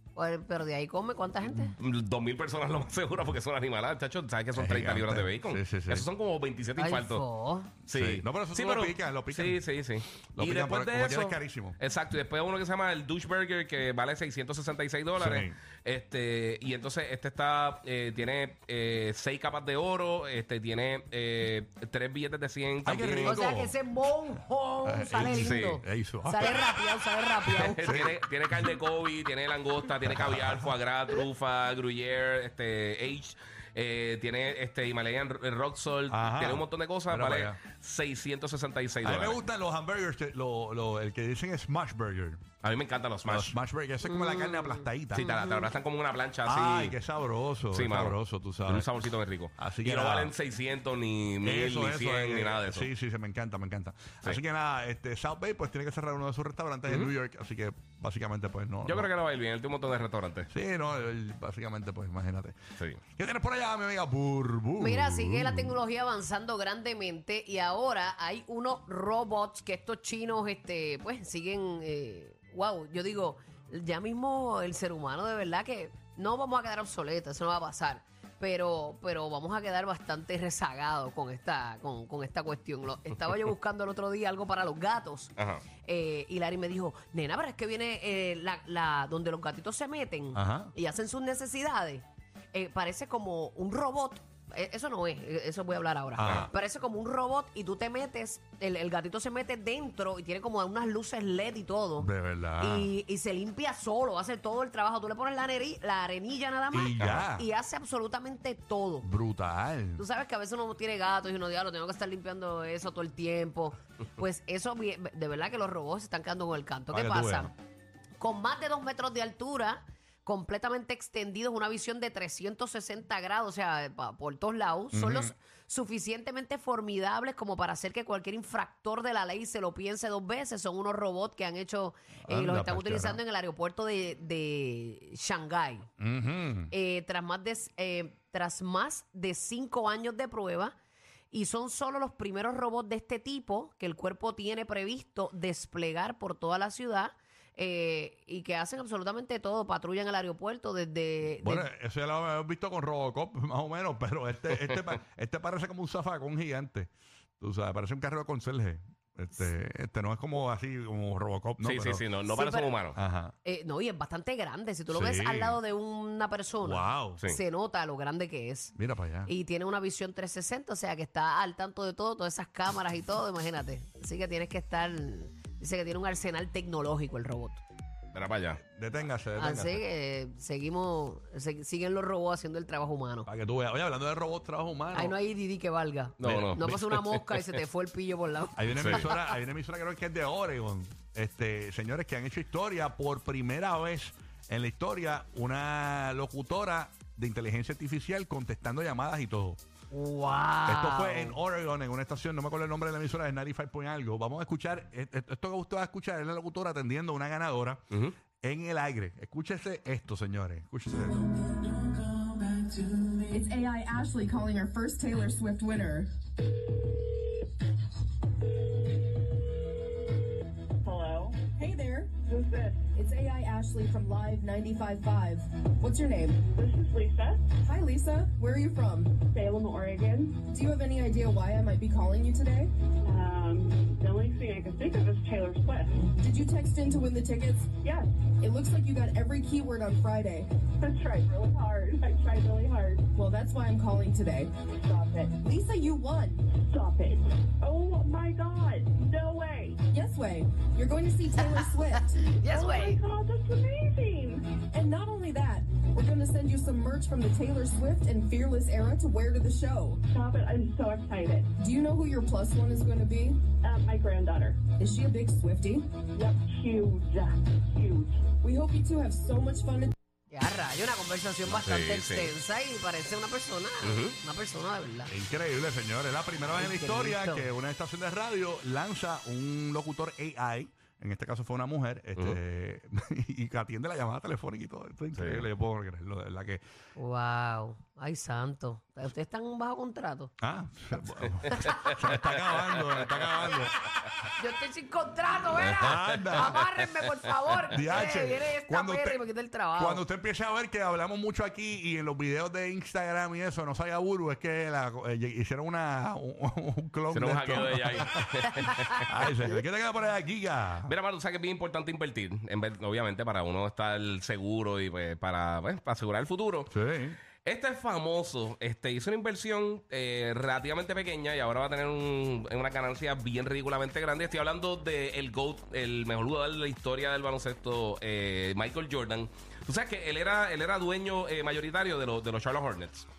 Pues, Pero de ahí come, ¿cuánta gente? Dos mil personas lo más seguro porque son animaladas, chacho. ¿Sabes que son Es 30 gigante. libras de bacon? Sí, sí, sí. Esos son como 27 Ay, infartos. fo. Sí. Sí. No, pero eso tú lo pican, lo pican. Sí, sí, sí. Lo pican, pero como quiera es carísimo. Exacto. Y después uno que se llama el Douche Burger que vale 666 dólares. Este, y entonces este está, eh, tiene eh, seis capas de oro, este tiene eh, tres billetes de 100 Ay, qué también. rico. O sea que ese Eh, monjón sale sí. lindo. Ey, suave. Sale rapeado, sale rapeado. tiene, tiene carne de Kobe, tiene langosta, tiene caviar, foie gras, trufa, gruyere, este, H, eh, tiene este Himalayan r- rock salt, Ajá. tiene un montón de cosas, Mira vale para allá. 666 A mí me dólares. gustan los hamburgers, que- lo, lo- el que dicen smash burger. A mí me encantan los Los smash. smash burger, eso es como la Mm. carne aplastadita. Sí, te la te la aplastan como una plancha así. Ay, qué sabroso. Sí, qué mano. sabroso, tú Tiene Un sabes. saborcito bien rico. Así y que no nada. valen 600 ni 1000 ni 100 eh, ni nada de eso. Sí, sí, se me encanta, me encanta. Sí. Así que nada, este, South Bay pues tiene que cerrar uno de sus restaurantes en New York, así que básicamente pues no. Yo creo que no va a ir bien. Él tiene un montón de restaurantes. que... Sí, no, el- básicamente pues imagínate. Sí. ¿Qué tienes por allá, mi amiga? Burbu. Mira, sigue Uh-huh. la tecnología avanzando grandemente y ahora hay unos robots que estos chinos, este, pues siguen, eh, wow, yo digo, ya mismo el ser humano de verdad que no vamos a quedar obsoletos, eso no va a pasar. pero, pero vamos a quedar bastante rezagados con esta, con, con esta cuestión. Lo- estaba yo buscando el otro día algo para los gatos. Ajá. Eh, y Larry me dijo, nena, pero es que viene eh, la, la- donde los gatitos se meten Ajá. y hacen sus necesidades. Eh, parece como un robot. Eh, Eso no es, eh, eso voy a hablar ahora. Ajá. Parece como un robot y tú te metes, el, el gatito se mete dentro y tiene como unas luces LED y todo. De verdad. Y, y se limpia solo, hace todo el trabajo. Tú le pones la, aneri- la arenilla nada más Y ya. y hace absolutamente todo. Brutal. Tú sabes que a veces uno tiene gatos y uno diablo, tengo que estar limpiando eso todo el tiempo. Pues eso, vi- de verdad que los robots se están quedando con el canto. Para ¿Qué que tú pasa? Con más de dos metros de altura, completamente extendidos, una visión de 360 grados, o sea, pa- por todos lados, son los suficientemente formidables como para hacer que cualquier infractor de la ley se lo piense dos veces. Son unos robots que han hecho, eh, Anda los están pa'l utilizando carajo. en el aeropuerto de, de Shanghái. Ujú. Eh, tras, más de, eh, tras más de cinco años de prueba y son solo los primeros robots de este tipo que el cuerpo tiene previsto desplegar por toda la ciudad eh, y que hacen absolutamente todo, patrullan el aeropuerto desde... Bueno, de- eso ya lo habíamos visto con Robocop, más o menos, pero este, este, pa- este parece como un zafacón gigante. Tú sabes, parece un carro de conserje. Este, este no es como así, como Robocop, ¿no? sí, Pero- sí, sí, no, no Sí, parece pero- un humano. Ajá. eh, no, y es bastante grande. Si tú lo Sí. ves al lado de una persona, Wow. Sí. se nota lo grande que es. Mira para allá. Y tiene una visión 360, o sea que está al tanto de todo, todas esas cámaras y todo, imagínate. Así que tienes que estar... Dice que tiene un arsenal tecnológico el robot. Mira para allá. Deténgase, Ah, Así deténgase. que eh, seguimos, se- siguen los robots haciendo el trabajo humano. Para que tú veas. Oye, hablando de robots, trabajo humano. Ahí no hay Didi que valga. No, Mira, no. No pasa una mosca y se te fue el pillo por la Hay una Sí. emisora, hay una emisora creo que es de Oregon. Este, señores que han hecho historia por primera vez en la historia, una locutora de inteligencia artificial contestando llamadas y todo. ¡Wow! Esto fue en Oregon, en una estación, no me acuerdo el nombre de la emisora, es 95 point algo. Vamos a escuchar, eh, eh, esto que usted va a escuchar es la locutora atendiendo a una ganadora Ujú. en el aire. Escúchese esto, señores. Escúchese. It's AI Ashley calling our first Taylor Swift winner. Hello. Hey there, Who's this? it's AI Ashley from Live 95.5. What's your name? This is Lisa, Hi Lisa, where are you from? Salem, Oregon. Do you have any idea why I might be calling you today? Um, the only thing I can think of is Taylor Swift. Did you text in to win the tickets? Yes, It looks like you got every keyword on Friday. I tried really hard. I tried really hard. Well, that's why I'm calling today. Stop it. Lisa, you won. Stop it. Oh my God. No way. Yes way. You're going to see Taylor Swift. Yes, oh güey. my God, that's amazing. And not only that, we're going to send you some merch from the Taylor Swift and Fearless era to wear to the show. Stop it. I'm so excited. Do you know who your plus one is going to be? Um, my granddaughter. Is she a big Swiftie? Yep, huge, huge. We hope you two have so much fun. at- Ya, rayo, una conversación bastante sí. extensa y parece una persona, una persona de verdad. Increíble, señores. La primera vez en la Ay, qué historia lindo. que una estación de radio lanza un locutor AI. En este caso fue una mujer este, y que atiende la llamada telefónica y todo. Esto es increíble, yo puedo creerlo, de verdad que. ¡Wow! ¡Ay, santo! Ustedes están bajo contrato. Ah, se, se me está acabando, se me está acabando. Yo estoy sin contrato, ¿verdad? Anda. Amárrenme, por favor. DH, Eh, viene esta cuando perra usted- y me quita el trabajo. Cuando usted empiece a ver que hablamos mucho aquí y en los videos de Instagram y eso, no salga Buru, es que la- eh, hicieron una, un, un clon Se nos de hackeo esto. de ella ahí. Ay, señor, ¿qué te queda por ahí, Giga? Mira, Maru, tú sabes que es bien importante invertir, en ver- obviamente, para uno estar seguro y pues, para, pues, para asegurar el futuro. Sí. Este es famoso, este hizo una inversión eh, relativamente pequeña y ahora va a tener un- una ganancia bien ridículamente grande. Estoy hablando de el GOAT, el mejor jugador de la historia del baloncesto, eh, Michael Jordan. Tú sabes que él era, él era dueño eh, mayoritario de, los- de los Charlotte Hornets.